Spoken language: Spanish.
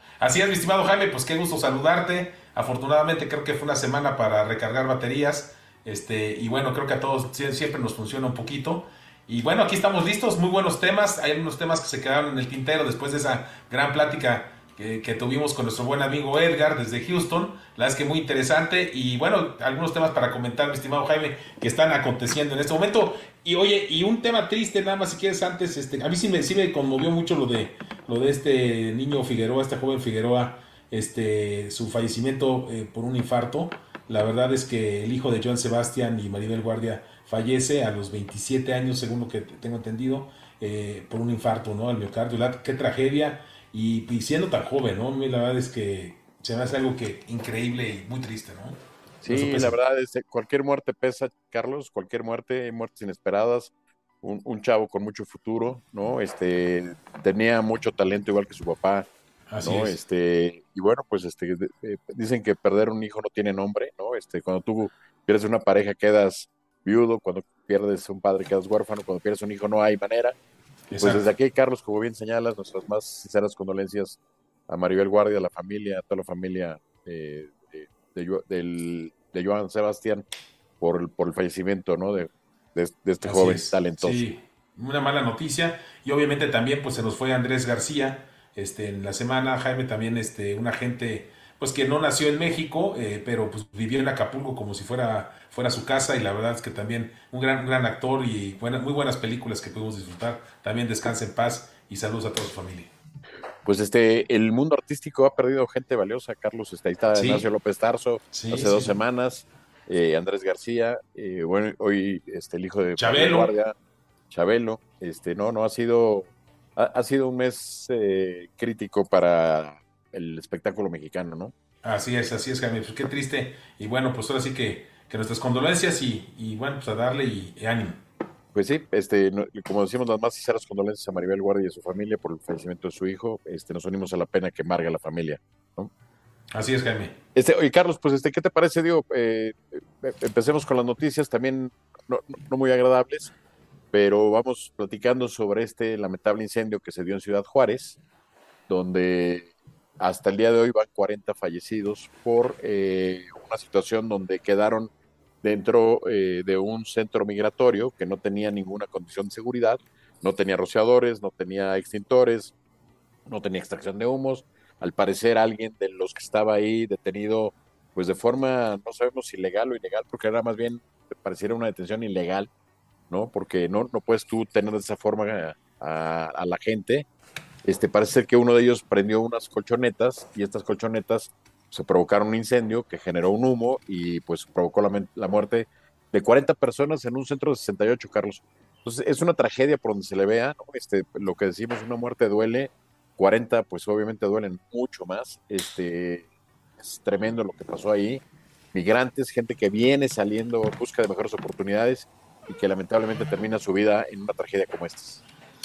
Así es, mi estimado Jaime, pues qué gusto saludarte. Afortunadamente creo que fue una semana para recargar baterías, este, y bueno, creo que a todos siempre nos funciona un poquito. Y bueno, aquí estamos listos, muy buenos temas. Hay algunos temas que se quedaron en el tintero después de esa gran plática que, tuvimos con nuestro buen amigo Edgar desde Houston. La verdad es que muy interesante. Y bueno, algunos temas para comentar, mi estimado Jaime, que están aconteciendo en este momento. Y oye, y un tema triste, nada más si quieres antes, este, a mí sí me, sí me conmovió mucho lo de, lo de este niño Figueroa, este joven Figueroa, este, su fallecimiento eh, por un infarto. La verdad es que el hijo de Joan Sebastián y Maribel Guardia fallece a los 27 años, según lo que tengo entendido, eh, por un infarto, ¿no? Al miocardio. qué tragedia. Y, siendo tan joven, ¿no? La verdad es que se me hace algo que increíble y muy triste, ¿no? Sí, la verdad es que cualquier muerte pesa, Carlos, cualquier muerte, muertes inesperadas. Un, chavo con mucho futuro, ¿no? Este, tenía mucho talento igual que su papá, ¿no? Este, y bueno, pues este, eh, dicen que perder un hijo no tiene nombre, ¿no? Este, cuando tú pierdes una pareja quedas viudo, cuando pierdes un padre quedas huérfano, cuando pierdes un hijo no hay manera. Pues desde aquí, Carlos, como bien señalas, nuestras más sinceras condolencias a Maribel Guardia, a la familia, a toda la familia eh, de, de, Joan Sebastián por el, por el fallecimiento ¿no? de, de, este joven talentoso. Sí, una mala noticia. Y obviamente también pues se nos fue Andrés García este, en la semana. Jaime también, este, un agente pues que no nació en México, eh, pero pues vivió en Acapulco como si fuera, fuera su casa y la verdad es que también un gran, gran actor y muy buenas películas que pudimos disfrutar. También descansa en paz y saludos a toda su familia. Pues este, el mundo artístico ha perdido gente valiosa, Carlos, está, ahí está Ignacio López Tarso, hace dos semanas, eh, Andrés García, eh, bueno, hoy este, el hijo de Chabelo. Guardia, Chabelo, este, no, no, ha sido, ha sido un mes crítico para el espectáculo mexicano, ¿no? Así es, así es, Jaime. Pues qué triste. Y bueno, pues ahora sí que, que nuestras condolencias y, bueno, pues a darle y, ánimo. Pues sí, este, como decimos, las más sinceras condolencias a Maribel Guardia y a su familia por el fallecimiento de su hijo. Este, nos unimos a la pena que marga la familia, ¿no? Así es, Jaime. Este, oye, Carlos, pues este, ¿qué te parece? Digo, eh, eh, empecemos con las noticias también no, no, muy agradables, pero vamos platicando sobre este lamentable incendio que se dio en Ciudad Juárez, donde hasta el día de hoy van 40 fallecidos por eh, una situación donde quedaron dentro eh, de un centro migratorio que no tenía ninguna condición de seguridad, no tenía rociadores, no tenía extintores, no tenía extracción de humos. Al parecer alguien de los que estaba ahí detenido, pues de forma, no sabemos si legal o ilegal, porque era más bien, pareciera una detención ilegal, ¿no? Porque no, no puedes tú tener de esa forma a la gente. Este, parece ser que uno de ellos prendió unas colchonetas y estas colchonetas se provocaron un incendio que generó un humo y pues provocó la, muerte de 40 personas en un centro de 68, Carlos. Entonces es una tragedia por donde se le vea, este, lo que decimos, una muerte duele, 40 pues obviamente duelen mucho más, este, es tremendo lo que pasó ahí, migrantes, gente que viene saliendo en busca de mejores oportunidades y que lamentablemente termina su vida en una tragedia como esta.